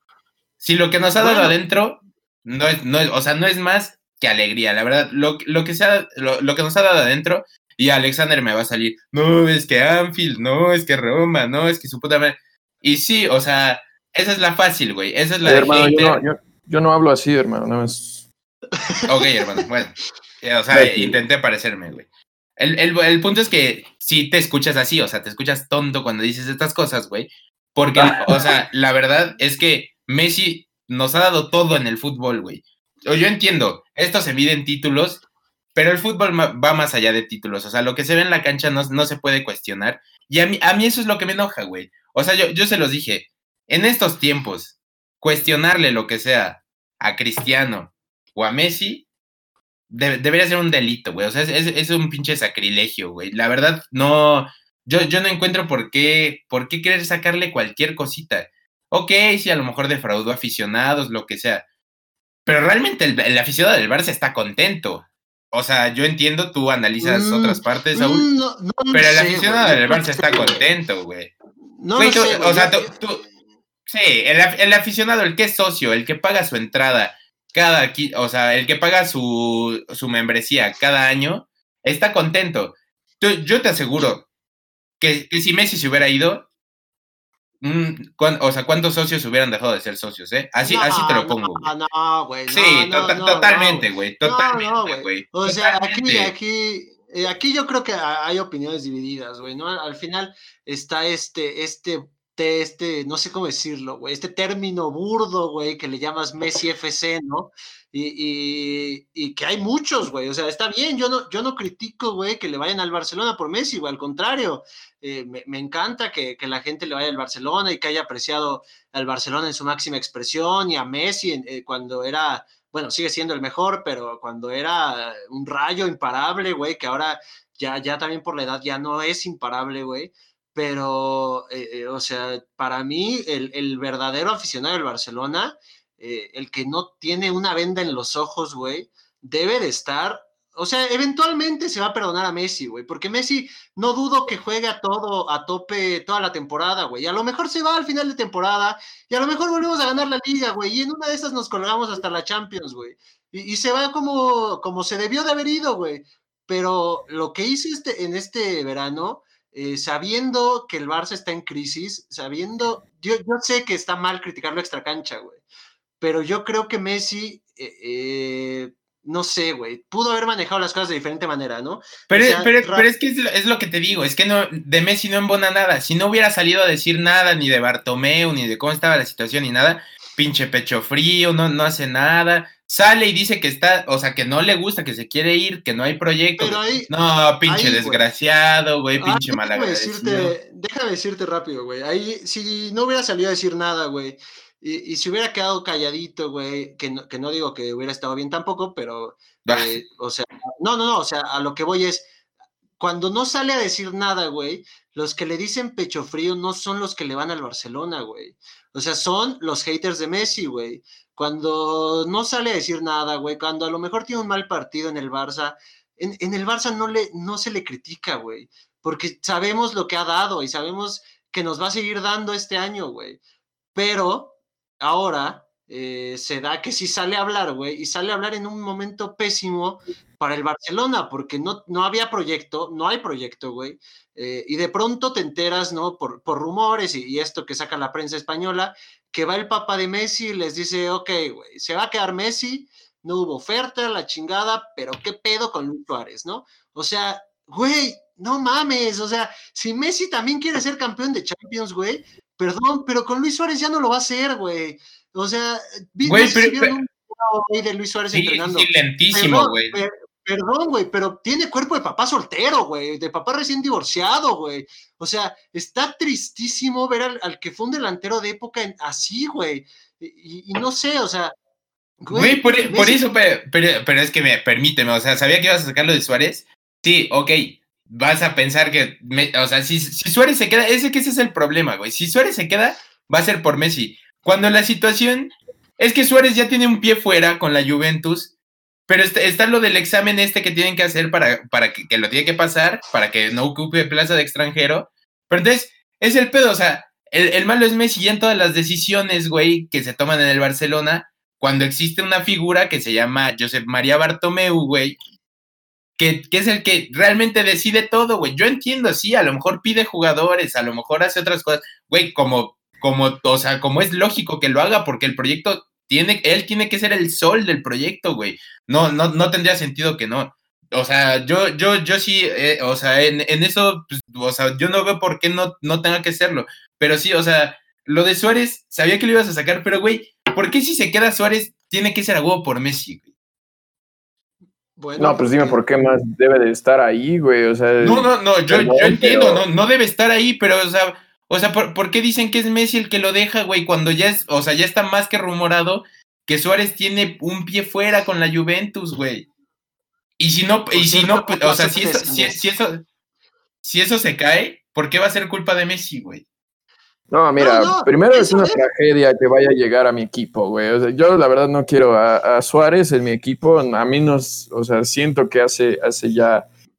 Si lo que nos ha dado adentro, no es, no o sea, no es más que alegría, la verdad. Lo, lo que, sea, lo, lo, que nos ha dado adentro, y Alexander me va a salir, no, es que Anfield, no, es que Roma, no, es que su puta madre. Y sí, o sea, esa es la fácil, güey. Esa es la hermano, yo, no, hablo así, hermano. No es... Ok, hermano. Bueno. O sea, intenté parecerme, güey. El, punto es que si te escuchas así, o sea, te escuchas tonto cuando dices estas cosas, güey. Porque, o sea, la verdad es que Messi nos ha dado todo en el fútbol, güey. Yo entiendo, esto se mide en títulos, pero el fútbol va más allá de títulos. O sea, lo que se ve en la cancha no, no se puede cuestionar. Y a mí, a mí eso es lo que me enoja, güey. O sea, yo, yo se los dije, en estos tiempos, cuestionarle lo que sea a Cristiano o a Messi debería ser un delito, güey. O sea, es, un pinche sacrilegio, güey. La verdad, no. Yo, yo no encuentro por qué, por qué querer sacarle cualquier cosita. Ok, sí, a lo mejor defraudó aficionados, lo que sea. Pero realmente el, aficionado del Barça está contento. O sea, yo entiendo, tú analizas mm, otras partes, Saúl. Mm, pero el aficionado del Barça está contento, güey. No, o sea, tú, Sí, el, aficionado, el que es socio, el que paga su entrada cada, o sea, el que paga su, membresía cada año, está contento. Yo, te aseguro que, si Messi se hubiera ido, mm, o sea, ¿cuántos socios hubieran dejado de ser socios, eh? Así, así te lo pongo. No, no, güey. sí, totalmente, güey. Totalmente, güey. O sea, aquí, aquí, eh, aquí yo creo que hay opiniones divididas, güey, ¿no? Al final está este, este este, no sé cómo decirlo, güey, este término burdo, güey, que le llamas Messi FC, ¿no? Y, y, que hay muchos, güey, o sea, está bien, yo no, yo no critico, güey, que le vayan al Barcelona por Messi, güey, al contrario, eh, me, encanta que, que, la gente le vaya al Barcelona y que haya apreciado al Barcelona en su máxima expresión y a Messi eh, cuando era, bueno, sigue siendo el mejor, pero cuando era un rayo imparable, güey, que ahora ya, ya también por la edad ya no es imparable, güey pero, eh, eh, o sea, para mí el, verdadero aficionado del Barcelona, eh, el que no tiene una venda en los ojos, güey, debe de estar, o sea, eventualmente se va a perdonar a Messi, güey, porque Messi no dudo que juegue a todo, a tope toda la temporada, güey, a lo mejor se va al final de temporada y a lo mejor volvemos a ganar la liga, güey, y en una de esas nos colgamos hasta la Champions, güey, y, se va como, como se debió de haber ido, güey, pero lo que hice este, en este verano eh, sabiendo que el Barça está en crisis, sabiendo, yo, yo sé que está mal criticarlo extra cancha, güey, pero yo creo que Messi, eh, eh, no sé, güey, pudo haber manejado las cosas de diferente manera, ¿no? Pero, pero, es que es lo, que te digo, es que no, de Messi no embona nada. Si no hubiera salido a decir nada ni de Bartomeu, ni de cómo estaba la situación, ni nada, pinche pecho frío, no, no hace nada sale y dice que está, o sea, que no le gusta, que se quiere ir, que no hay proyecto. no, pinche desgraciado, güey, ah, pinche decirte, Déjame decirte rápido, güey. Ahí, si no hubiera salido a decir nada, güey, y, y si hubiera quedado calladito, güey, que no, que no digo que hubiera estado bien tampoco, pero, ah. eh, o sea, no, no, no, o sea, a lo que voy es, cuando no sale a decir nada, güey, los que le dicen pecho frío no son los que le van al Barcelona, güey. O sea, son los haters de Messi, güey cuando no sale a decir nada, güey, cuando a lo mejor tiene un mal partido en el Barça, en, el Barça no, le, no se le critica, güey, porque sabemos lo que ha dado y sabemos que nos va a seguir dando este año, güey. Pero ahora eh, se da que si sale a hablar, güey, y sale a hablar en un momento pésimo para el Barcelona, porque no, no había proyecto, no hay proyecto, güey. Eh, y de pronto te enteras, ¿no? Por, por rumores y, y, esto que saca la prensa española, que va el papá de Messi y les dice, ok, güey, se va a quedar Messi, no hubo oferta, la chingada, pero qué pedo con Luis Suárez, ¿no? O sea, güey, no mames, o sea, si Messi también quiere ser campeón de Champions, güey, perdón, pero con Luis Suárez ya no lo va a hacer, güey. O sea, güey, pero, un de Luis Suárez entrenando. Sí, lentísimo, güey. Perdón, güey, pero tiene cuerpo de papá soltero, güey, de papá recién divorciado, güey. O sea, está tristísimo ver al, que fue un delantero de época así, güey. Y, no sé, o sea. Güey, por, eso, pero, pero, es que me permíteme, o sea, ¿sabía que ibas a sacarlo de Suárez? Sí, ok. Vas a pensar que, o sea, si, si Suárez se queda, ese que ese es el problema, güey. Si Suárez se queda, va a ser por Messi. Cuando la situación es que Suárez ya tiene un pie fuera con la Juventus pero está, lo del examen este que tienen que hacer para, para que, lo tiene que pasar, para que no ocupe plaza de extranjero. Pero entonces, es el pedo, o sea, el, malo es Messi y en todas las decisiones, güey, que se toman en el Barcelona, cuando existe una figura que se llama Josep María Bartomeu, güey, que, que, es el que realmente decide todo, güey. Yo entiendo, sí, a lo mejor pide jugadores, a lo mejor hace otras cosas, güey, como, como, o sea, como es lógico que lo haga porque el proyecto tiene, él tiene que ser el sol del proyecto, güey. No, no, no tendría sentido que no. O sea, yo, yo, yo sí, eh, o sea, en, eso, pues, o sea, yo no veo por qué no, no tenga que serlo. Pero sí, o sea, lo de Suárez, sabía que lo ibas a sacar, pero güey, ¿por qué si se queda Suárez tiene que ser a por Messi, güey? Bueno, no, pues dime por qué más debe de estar ahí, güey. O sea, no, no, no, yo, yo entiendo, no, no debe estar ahí, pero, o sea, o sea, ¿por, qué dicen que es Messi el que lo deja, güey? Cuando ya es, o sea, ya está más que rumorado que Suárez tiene un pie fuera con la Juventus, güey. Y si no, y si no, o sea, si eso, si, eso, si eso se cae, ¿por qué va a ser culpa de Messi, güey? No, mira, primero es una tragedia que vaya a llegar a mi equipo, güey. O sea, yo la verdad no quiero a, Suárez en mi equipo. A mí nos, o sea, siento que hace, hace ya